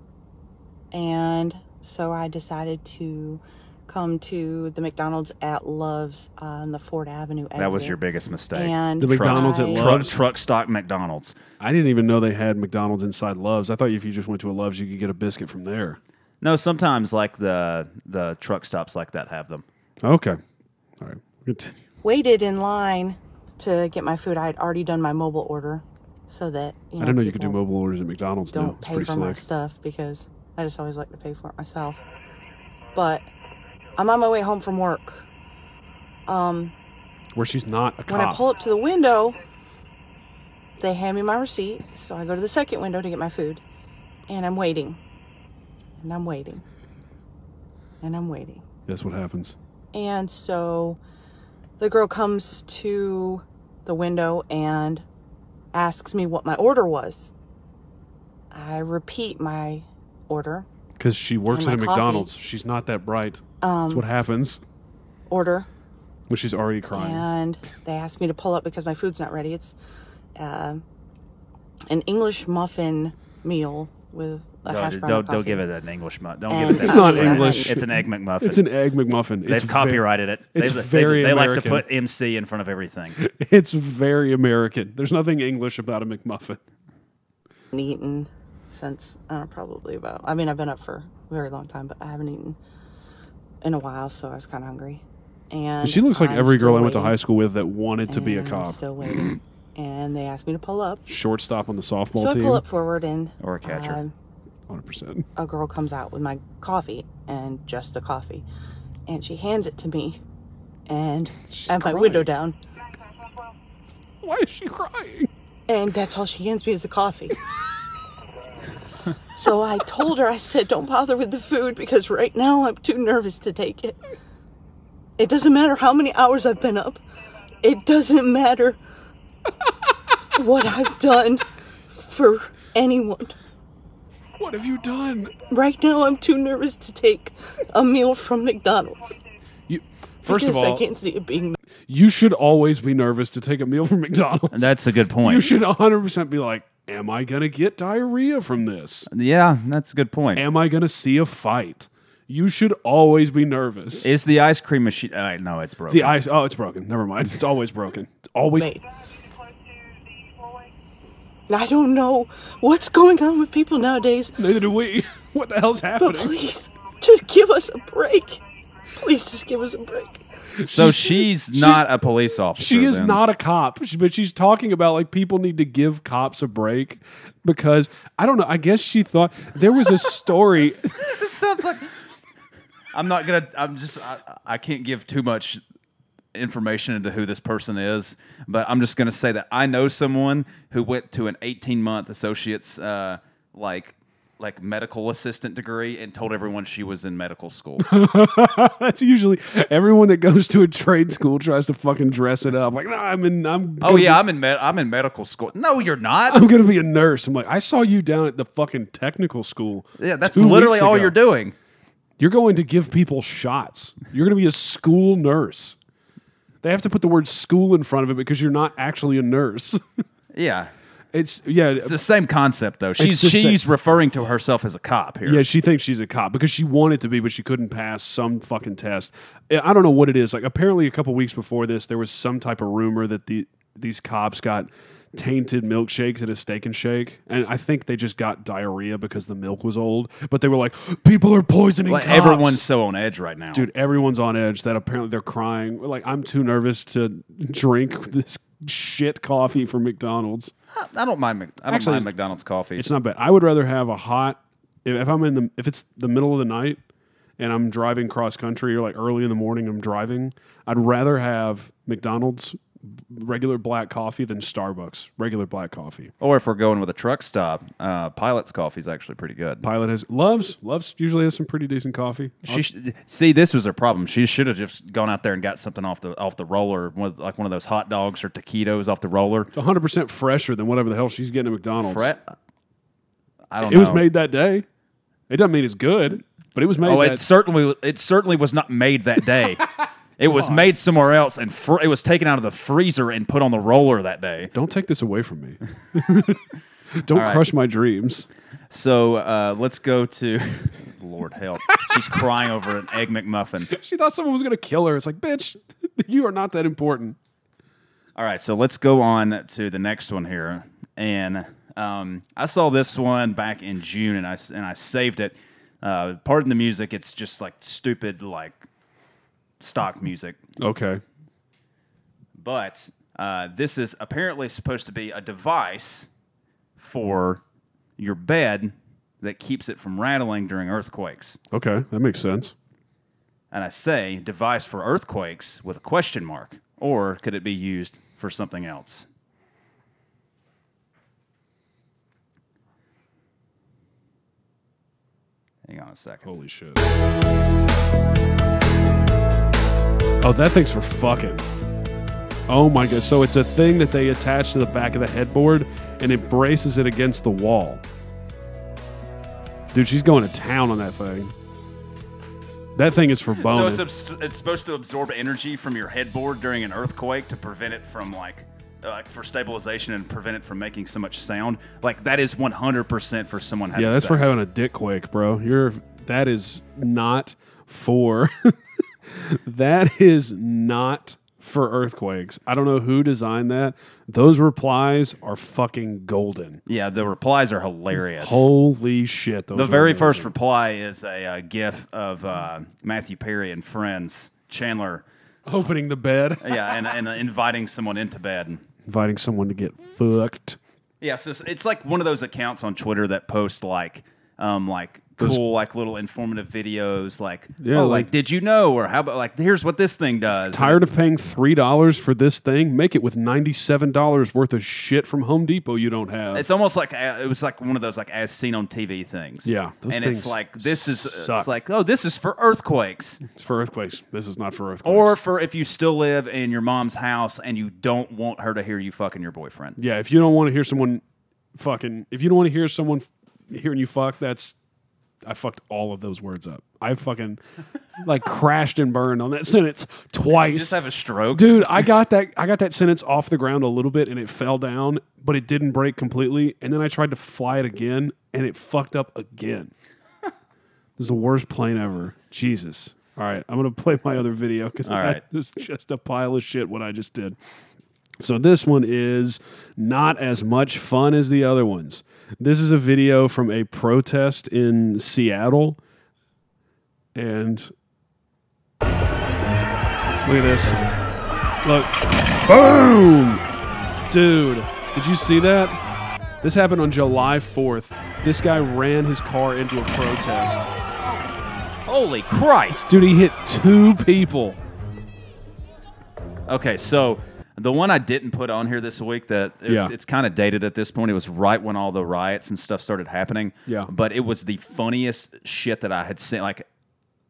and so I decided to come to the McDonald's at Love's on the Ford Avenue exit. that was your biggest mistake. and The McDonald's at I- Love's? Truck, truck stock McDonald's. I didn't even know they had McDonald's inside Loves. I thought if you just went to a Loves, you could get a biscuit from there. No, sometimes like the the truck stops like that have them. Okay, all right, continue. waited in line to get my food. I had already done my mobile order, so that you know, I didn't know you could do people mobile orders at McDonald's. don't now. It's pay pretty for my slick. stuff because I just always like to pay for it myself. But I'm on my way home from work. Um, Where she's not a cop. when I pull up to the window, they hand me my receipt, so I go to the second window to get my food, and I'm waiting, and I'm waiting, and I'm waiting. That's what happens. And so the girl comes to the window and asks me what my order was. I repeat my order. because she works at And a my coffee. Um, McDonald's. She's not that bright. That's what happens Order. when she's already crying. and they asked me to pull up because my food's not ready. It's uh, an English muffin meal with a hash Don't, brown. don't, and don't give coffee. it an English muffin. Don't And give it. It's that not English muffin. English. It's an egg McMuffin. It's an egg McMuffin. They've it's ve- copyrighted it. it's They've- very They, they like to American. put MC in front of everything. it's very American. There's nothing English about a McMuffin. haven't eaten since I don't know, probably about. I mean, I've been up for a very long time, but I haven't eaten in a while, so I was kind of hungry. And She looks like I'm every girl still I went to waiting, high school with that wanted to be a and I'm cop. Still waiting, and they asked me to pull up. Shortstop on the softball So I team. pull up forward, and Or a catcher. um, 100%. a girl comes out with my coffee and just the coffee, and she hands it to me, and I have my crying. window down, Why is she crying? and that's all she hands me is the coffee. so I told her, I said, don't bother with the food because right now I'm too nervous to take it. It doesn't matter how many hours I've been up. It doesn't matter what I've done for anyone. What have you done? Right now I'm too nervous to take a meal from McDonald's. You, first of because all, I can't see it being you should always be nervous to take a meal from McDonald's. That's a good you point. should 100% be like, am I going to get diarrhea from this? yeah, that's a good point. Am I going to see a fight? You should always be nervous. Is the ice cream machine? Uh, no, it's broken. the ice. Oh, it's broken. Never mind. It's always broken. It's always. made. close to the four-way? I don't know what's going on with people nowadays, Neither do we. What the hell's but happening? please, just give us a break. Please, just give us a break. so she's, not a police officer. She is then. not a cop, but she's talking about like people need to give cops a break because I don't know. I guess she thought there was a story. sounds like I'm not gonna. I'm just. I, I can't give too much information into who this person is, but I'm just gonna say that I know someone who went to an 18 month associate's uh, like like medical assistant degree and told everyone she was in medical school. That's usually everyone that goes to a trade school tries to fucking dress it up. Like, no, I'm in. I'm. oh gonna yeah, be- I'm in med. I'm in medical school. No, you're not. I'm gonna be a nurse. I'm like, I saw you down at the fucking technical school. Yeah, that's two literally weeks all ago. you're doing. You're going to give people shots. You're going to be a school nurse. They have to put the word "school" in front of it because you're not actually a nurse. Yeah. It's yeah, It's the same concept though. She's the same- she's referring to herself as a cop here. Yeah, she thinks she's a cop because she wanted to be, but she couldn't pass some fucking test. I I don't know what it is. Like apparently, a couple weeks before this, there was some type of rumor that the these cops got tainted milkshakes at a steak and shake, and I think they just got diarrhea because the milk was old. But they were like, people are poisoning. Like, cops." everyone's so on edge right now. dude, everyone's on edge. That apparently they're crying. We're Like I'm too nervous to drink this shit coffee from McDonald's. I don't mind. Mc- I don't Actually, mind McDonald's coffee. It's not bad. I would rather have a hot if, if I'm in the if it's the middle of the night and I'm driving cross country or like early in the morning I'm driving, I'd rather have McDonald's regular black coffee than Starbucks regular black coffee. Or if we're going with a truck stop, uh, Pilot's coffee is actually pretty good. Pilot has loves loves usually has some pretty decent coffee. She sh- see, this was her problem. She should have just gone out there and got something off the off the roller, with, like one of those hot dogs or taquitos off the roller. 100% fresher than whatever the hell she's getting at McDonald's. Fret. I don't it know. was made that day. It doesn't mean it's good, but it was made Oh, that it certainly it certainly was not made that day. it was made somewhere else, and fr- it was taken out of the freezer and put on the roller that day. Don't take this away from me. Don't right. crush my dreams. So uh, let's go to. Lord help! She's crying over an egg McMuffin. She thought someone was going to kill her. It's like, bitch, you are not that important. All right, so let's go on to the next one here, and um, I saw this one back in June, and I s- and I saved it. Uh, pardon the music; it's just like stupid, like stock music. Okay. But uh, this is apparently supposed to be a device for your bed that keeps it from rattling during earthquakes. Okay. That makes sense. And I say device for earthquakes with a question mark, or could it be used for something else? Hang on a second. Holy shit. Oh, that thing's for fucking. Oh my god. So it's a thing that they attach to the back of the headboard and it braces it against the wall. Dude, she's going to town on that thing. That thing Oh, is for So boning. it's, abs- it's supposed to absorb energy from your headboard during an earthquake to prevent it from like uh, like for stabilization and prevent it from making so much sound. Like that is 100% for someone having yeah, that's sex. for having a dick quake, bro. You're that is not for that is not for earthquakes. I don't know who designed that. Those replies are fucking golden. Yeah, the replies are hilarious. Holy shit! Those the were very amazing. first reply is a uh, gif of uh, Matthew Perry and friends Chandler opening the bed, yeah, and, and inviting someone into bed. inviting someone to get fucked. Yeah, so it's, it's like one of those accounts on Twitter that post like, um, like cool, like little informative videos, like, Yeah, oh, like, like- did you know, or how about like, here's what this thing does. Tired of paying three dollars for this thing? Make it with ninety-seven dollars worth of shit from Home Depot you don't have. It's almost like uh, it was like one of those like as seen on TV things. Yeah, those and things it's like this is suck. it's like oh this is for earthquakes It's for earthquakes. This is not for earthquakes. or for if you still live in your mom's house and you don't want her to hear you fucking your boyfriend. yeah, if you don't want to hear someone fucking, if you don't want to hear someone f- hearing you fuck, that's I fucked all of those words up. I fucking like crashed and burned on that sentence You just twice. have a stroke. Dude, I got that I got that sentence off the ground a little bit and it fell down, but it didn't break completely. And then I tried to fly it again and it fucked up again. this is the worst plane ever. Jesus. All right, I'm gonna play my other video because that All right. is just a pile of shit what I just did. So this one is not as much fun as the other ones. This is a video from a protest in Seattle. And look at this. Look. Boom! Dude, did you see that? This happened on July 4th. This guy ran his car into a protest. Holy Christ. Dude, he hit two people. Okay, so the one I didn't put on here this week that it's, Yeah. it's kind of dated at this point. It was right when all the riots and stuff started happening. Yeah. but it was the funniest shit that I had seen. Like.